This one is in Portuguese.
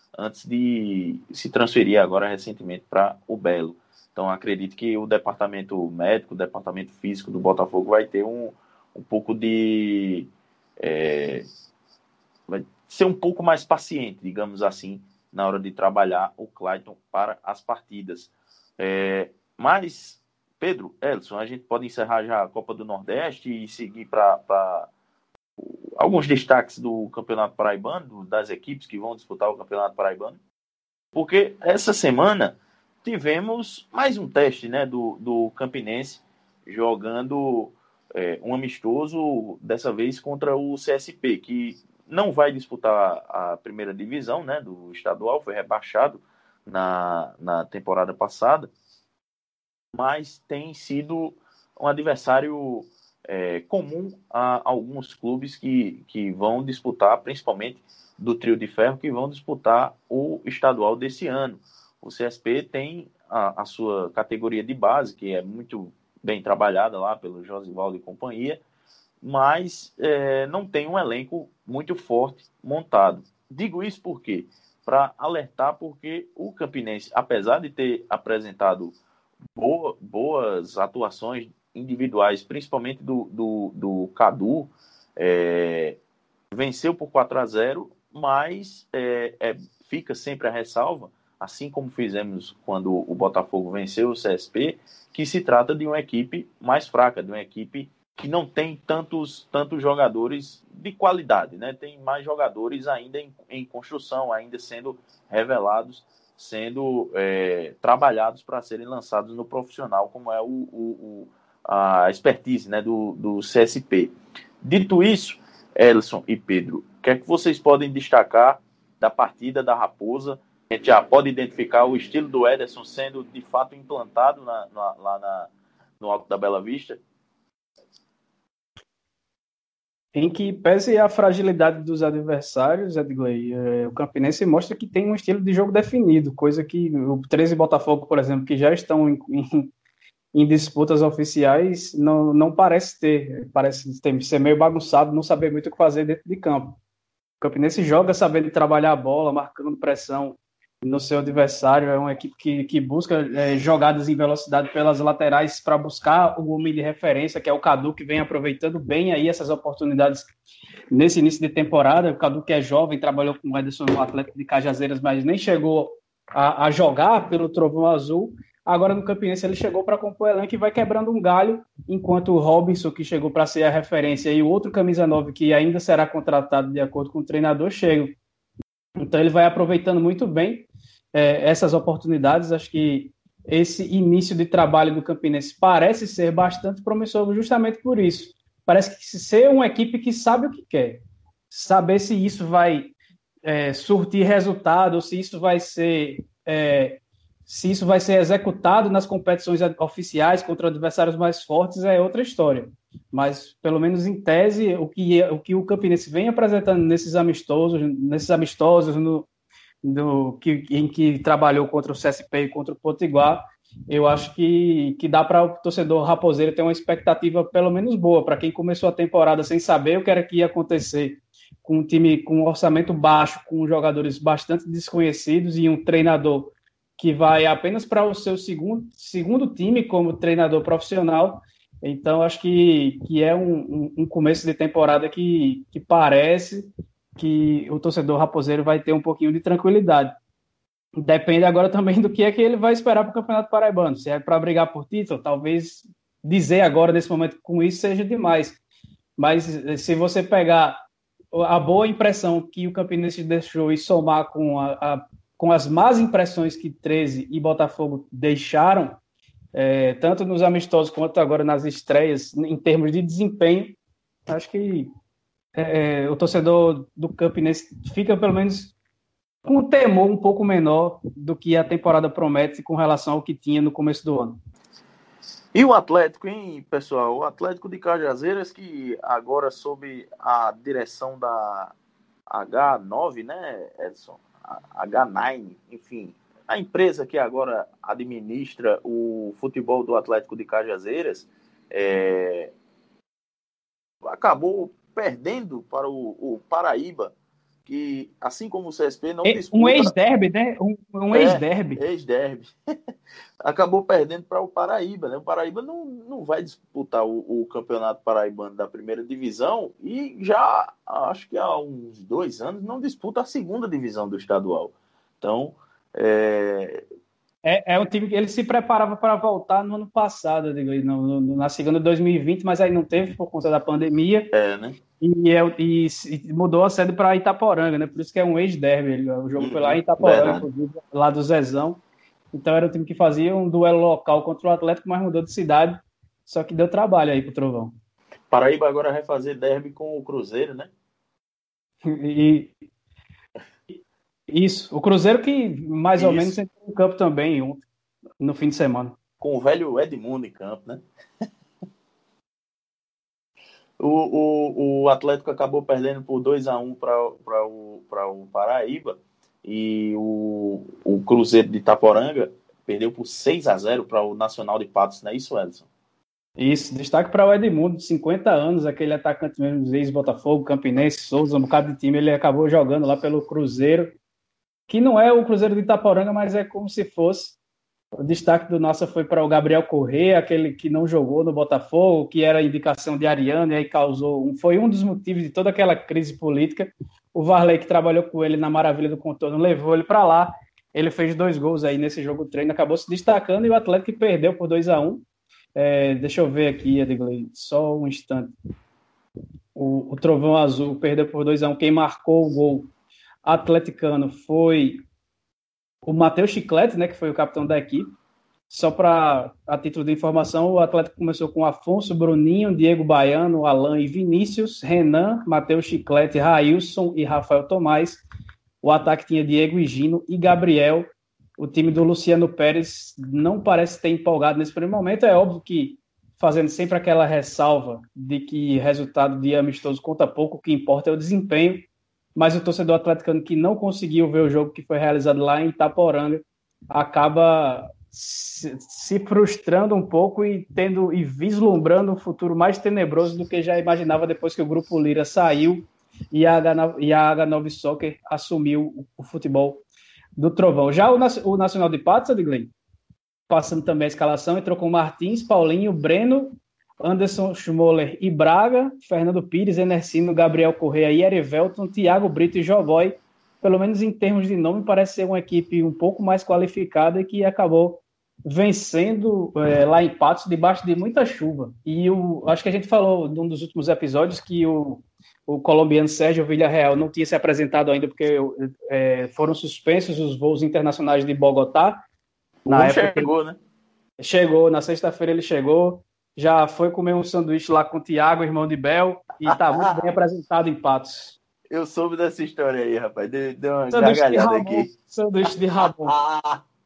antes de se transferir agora recentemente para o Belo. Então acredito que o departamento médico, o departamento físico do Botafogo vai ter um, um pouco de. É, vai ser um pouco mais paciente, digamos assim, na hora de trabalhar o Clayton para as partidas. É, mas, Pedro, Elson, a gente pode encerrar já a Copa do Nordeste e seguir para alguns destaques do Campeonato Paraibano, das equipes que vão disputar o Campeonato Paraibano. Porque essa semana tivemos mais um teste né, do, do Campinense jogando é, um amistoso, dessa vez contra o CSP, que não vai disputar a primeira divisão né, do estadual, foi rebaixado na, na temporada passada, mas tem sido um adversário é, comum a alguns clubes que, que vão disputar, principalmente do trio de ferro, que vão disputar o estadual desse ano. O CSP tem a, a sua categoria de base, que é muito bem trabalhada lá pelo Josivaldo e companhia, mas é, não tem um elenco muito forte montado. Digo isso porque para alertar, porque o Campinense, apesar de ter apresentado boa, boas atuações individuais, principalmente do, do, do Cadu, é, venceu por 4 a 0 mas é, é, fica sempre a ressalva, assim como fizemos quando o Botafogo venceu o CSP, que se trata de uma equipe mais fraca, de uma equipe que não tem tantos, tantos jogadores de qualidade, né? Tem mais jogadores ainda em, em construção, ainda sendo revelados, sendo é, trabalhados para serem lançados no profissional, como é o, o, o a expertise né, do, do CSP. Dito isso, Elson e Pedro, o que é que vocês podem destacar da partida da Raposa? A gente já pode identificar o estilo do Ederson sendo de fato implantado na, na, lá na, no Alto da Bela Vista? Em que pese a fragilidade dos adversários, Edgley, é, o Campinense mostra que tem um estilo de jogo definido, coisa que o 13 Botafogo, por exemplo, que já estão em, em, em disputas oficiais, não, não parece ter. Parece ter, ser meio bagunçado, não saber muito o que fazer dentro de campo. O Campinense joga sabendo trabalhar a bola, marcando pressão, no seu adversário. É uma equipe que, que busca é, jogadas em velocidade pelas laterais para buscar o homem de referência, que é o Cadu, que vem aproveitando bem aí essas oportunidades nesse início de temporada. O Cadu, que é jovem, trabalhou com o Ederson no Atlético de Cajazeiras, mas nem chegou a, a jogar pelo Trovão Azul. Agora no Campinense ele chegou para compor elenco e vai quebrando um galho, enquanto o Robinson, que chegou para ser a referência, e o outro camisa 9, que ainda será contratado de acordo com o treinador, chegam. Então ele vai aproveitando muito bem é, essas oportunidades. Acho que esse início de trabalho do Campinense parece ser bastante promissor justamente por isso. Parece que ser uma equipe que sabe o que quer, saber se isso vai é, surtir resultado, se isso vai ser é, se isso vai ser executado nas competições oficiais contra adversários mais fortes é outra história. Mas pelo menos em tese o que o que o Campinense vem apresentando nesses amistosos, nesses amistosos no, do, que, em que trabalhou contra o CSP e contra o Potiguar, eu acho que, que dá para o torcedor raposeiro ter uma expectativa pelo menos boa, para quem começou a temporada sem saber o que era que ia acontecer, com um time com um orçamento baixo, com jogadores bastante desconhecidos e um treinador que vai apenas para o seu segundo, segundo time como treinador profissional. Então, acho que, que é um, um começo de temporada que, que parece que o torcedor raposeiro vai ter um pouquinho de tranquilidade. Depende agora também do que é que ele vai esperar para o Campeonato Paraibano. Se é para brigar por título, talvez dizer agora, nesse momento, com isso seja demais. Mas se você pegar a boa impressão que o Campinense deixou e somar com, a, a, com as más impressões que 13 e Botafogo deixaram, é, tanto nos amistosos quanto agora nas estreias, em termos de desempenho, acho que é, o torcedor do Campinense fica pelo menos com um temor um pouco menor do que a temporada promete com relação ao que tinha no começo do ano. E o Atlético, hein, pessoal? O Atlético de Cajazeiras, que agora sob a direção da H9, né, Edson? H9, enfim, a empresa que agora administra o futebol do Atlético de Cajazeiras, é, acabou perdendo para o, o Paraíba, que assim como o CSP não disputa... Um ex-derby, né? Um, um é, ex-derby. Ex-derby. Acabou perdendo para o Paraíba, né? O Paraíba não, não vai disputar o, o, campeonato paraibano da primeira divisão e já, acho que há uns dois anos, não disputa a segunda divisão do estadual. Então, é, é, é um time que ele se preparava para voltar no ano passado, digo, no, no, na segunda de 2020, mas aí não teve por conta da pandemia. É, né? E, é, e, e mudou a sede para Itaporanga, né? Por isso que é um ex-derby. O jogo foi lá em Itaporanga, lá do Zezão. Então era um time que fazia um duelo local contra o Atlético, mas mudou de cidade. Só que deu trabalho aí pro Trovão. Paraíba agora vai fazer derby com o Cruzeiro, né? E, isso, o Cruzeiro que mais Isso. ou menos entrou em campo também no fim de semana. Com o velho Edmundo em campo, né? O, o, o Atlético acabou perdendo por 2 a 1 um para o, o Paraíba. E o, o Cruzeiro de Itaporanga perdeu por 6 a 0 para o Nacional de Patos, não é isso, Edson? Isso, destaque para o Edmundo, de 50 anos, aquele atacante mesmo, ex-Botafogo, Campinense, Souza, um bocado de time, ele acabou jogando lá pelo Cruzeiro que não é o Cruzeiro de Itaporanga, mas é como se fosse O destaque do nossa foi para o Gabriel Corrêa, aquele que não jogou no Botafogo, que era indicação de Ariano, e aí causou. Foi um dos motivos de toda aquela crise política. O Varley, que trabalhou com ele na Maravilha do Contorno, levou ele para lá. Ele fez dois gols aí nesse jogo treino, acabou se destacando e o Atlético perdeu por 2 a 1 um. é, Deixa eu ver aqui, Edgley, só um instante. O, o Trovão Azul perdeu por 2 a 1 um. Quem marcou o gol atleticano foi o Matheus Chiclete, né, que foi o capitão da equipe. Só para a título de informação, o Atlético começou com Afonso, Bruninho, Diego Baiano, Alain e Vinícius, Renan, Matheus Chiclete, Railson e Rafael Tomás. O ataque tinha Diego Higino e Gabriel. O time do Luciano Pérez não parece ter empolgado nesse primeiro momento. É óbvio que fazendo sempre aquela ressalva de que resultado de amistoso conta pouco, o que importa é o desempenho mas o torcedor atleticano que não conseguiu ver o jogo que foi realizado lá em Itaporanga acaba se, frustrando um pouco e tendo e vislumbrando um futuro mais tenebroso do que já imaginava depois que o grupo Lira saiu e a, H, e a H9 Soccer assumiu o, futebol do Trovão. Já o, o Nacional de Patos, Adglen, passando também a escalação, entrou com Martins, Paulinho, Breno Anderson Schmoller e Braga, Fernando Pires, Enercino, Gabriel Correia e Erivelton, Thiago Brito e Jogoy. Pelo menos em termos de nome, parece ser uma equipe um pouco mais qualificada e que acabou vencendo é, lá em Patos debaixo de muita chuva. E o, acho que a gente falou num dos últimos episódios que o, o colombiano Sérgio Villarreal não tinha se apresentado ainda porque é, foram suspensos os voos internacionais de Bogotá. Na época, chegou, né? Chegou, na sexta-feira ele chegou já foi comer um sanduíche lá com o Tiago, irmão de Bel, e está muito bem apresentado em Patos. Eu soube dessa história aí, rapaz. Deu, deu uma sanduíche gargalhada de aqui. Sanduíche de Ramon.